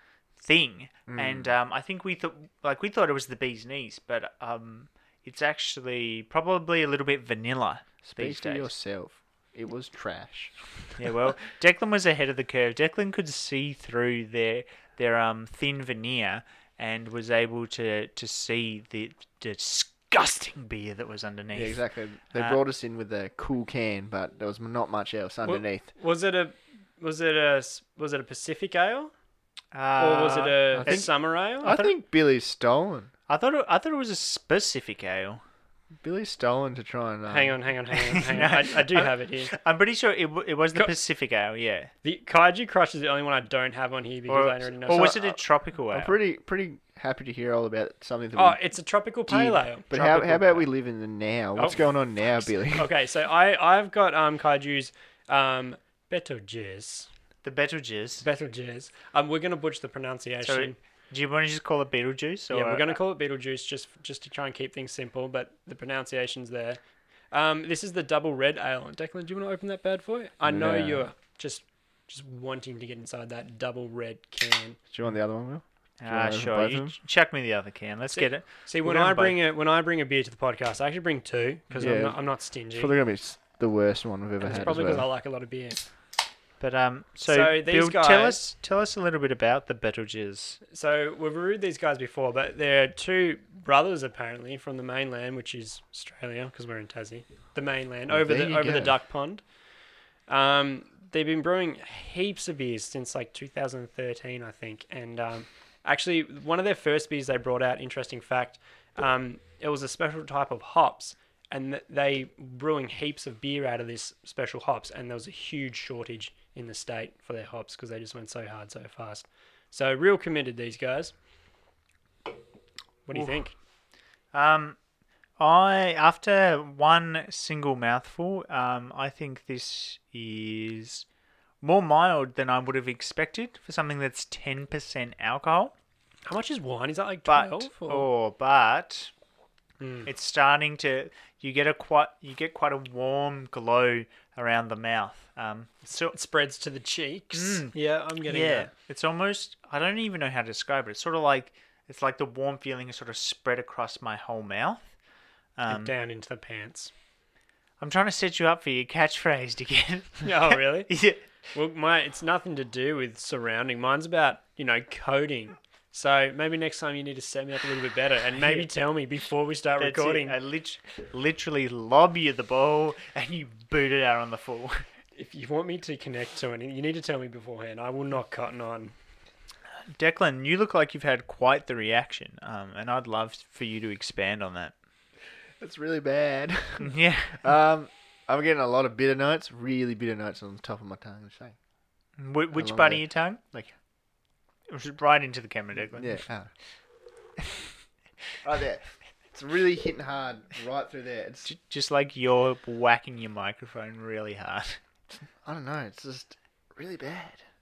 thing. Hmm. And um, I think we thought, like, we thought it was the bee's knees, but um, it's actually probably a little bit vanilla Speak these for days. yourself. It was trash. Yeah, well, Declan was ahead of the curve. Declan could see through their their um thin veneer and was able to to see the disgusting beer that was underneath. Yeah, exactly. They Uh, brought us in with a cool can, but there was not much else Wa- underneath. Was it a was it a s- was it a Pacific Ale or Uh, was it a, I a think- summer ale? I, think Billy's stolen. I thought it, I thought it was a specific ale. Billy's stolen to try and. Um, Hang on, hang on, hang on, hang on. I, I do have it here. I'm pretty sure it, w- it was the Co- Pacific ale, yeah. The Kaiju Crush is the only one I don't have on here because Or, I already know. or so- was it a tropical ale? I'm pretty pretty happy to hear all about something that we Oh, it's a tropical did. pale ale. But how, Tropical how about pale. we live in the now? What's Oh, going on now, Billy? Okay, so I I've got um Kaiju's um Betelgeuse. the Beetlejuice. Betelgeuse. Um, we're gonna butcher the pronunciation. So, do you want to just call it Beetlejuice? Or, yeah, we're gonna call it Beetlejuice just just to try and keep things simple, but the pronunciation's there. Um, this is the double red ale. Declan, do you want to open that bad for you? I know No. you're just just wanting to get inside that double red can. Do you want the other one, Will? Do you Ah, wanna open sure. both You of them? ch- chuck me the other can. Let's get it. See, We're when gonna I bring both- a when I bring a beer to the podcast, I actually bring two because Yeah. I'm, not, I'm not stingy. It's probably going to be s- the worst one we've ever And it's had. probably as because I well. like a lot of beer. But um, so, So these Bill, guys- tell us tell us a little bit about the Beetlejuice. So we've reviewed these guys before, but they're two brothers apparently from the mainland, which is Australia, because we're in Tassie. The mainland Well, over there the you over the go. duck pond. Um, they've been brewing heaps of beers since like 2013, I think. And um, actually, one of their first beers they brought out, interesting fact, um, it was a special type of hops, and th- they brewing heaps of beer out of this special hops, and there was a huge shortage in the state for their hops because they just went so hard so fast. So real committed these guys. What do you think? Um, I after one single mouthful, um, I think this is more mild than I would have expected for something that's ten percent alcohol. How much is wine? Is that like But twelve? or- Hmm. oh, but it's starting to you get a quite you get quite a warm glow around the mouth. Um, so It spreads to the cheeks. Mm. Yeah, I'm getting yeah, that. it's almost I don't even know how to describe it. It's sort of like it's like the warm feeling is sort of spread across my whole mouth. And Um, down into the pants. I'm trying to set you up for your catchphrase to get. Oh, really? yeah. Well, my it's nothing to do with surrounding. Mine's about you know coding. So maybe next time you need to set me up a little bit better, and maybe tell me before we start That's it. recording. I lit- literally lob you the ball and you boot it out on the full. If you want me to connect to anything, you need to tell me beforehand. I will not cotton on. Declan, you look like you've had quite the reaction, um, and I'd love for you to expand on that. It's really bad. Hmm. Yeah. um, I'm getting a lot of bitter notes, really bitter notes on the top of my tongue. I'm saying, Wh- which love part that. of your tongue? like, Right into the camera, Declan. yeah, ah. right there. It's really hitting hard right through there. It's J- just like you're whacking your microphone really hard. I don't know. It's just really bad.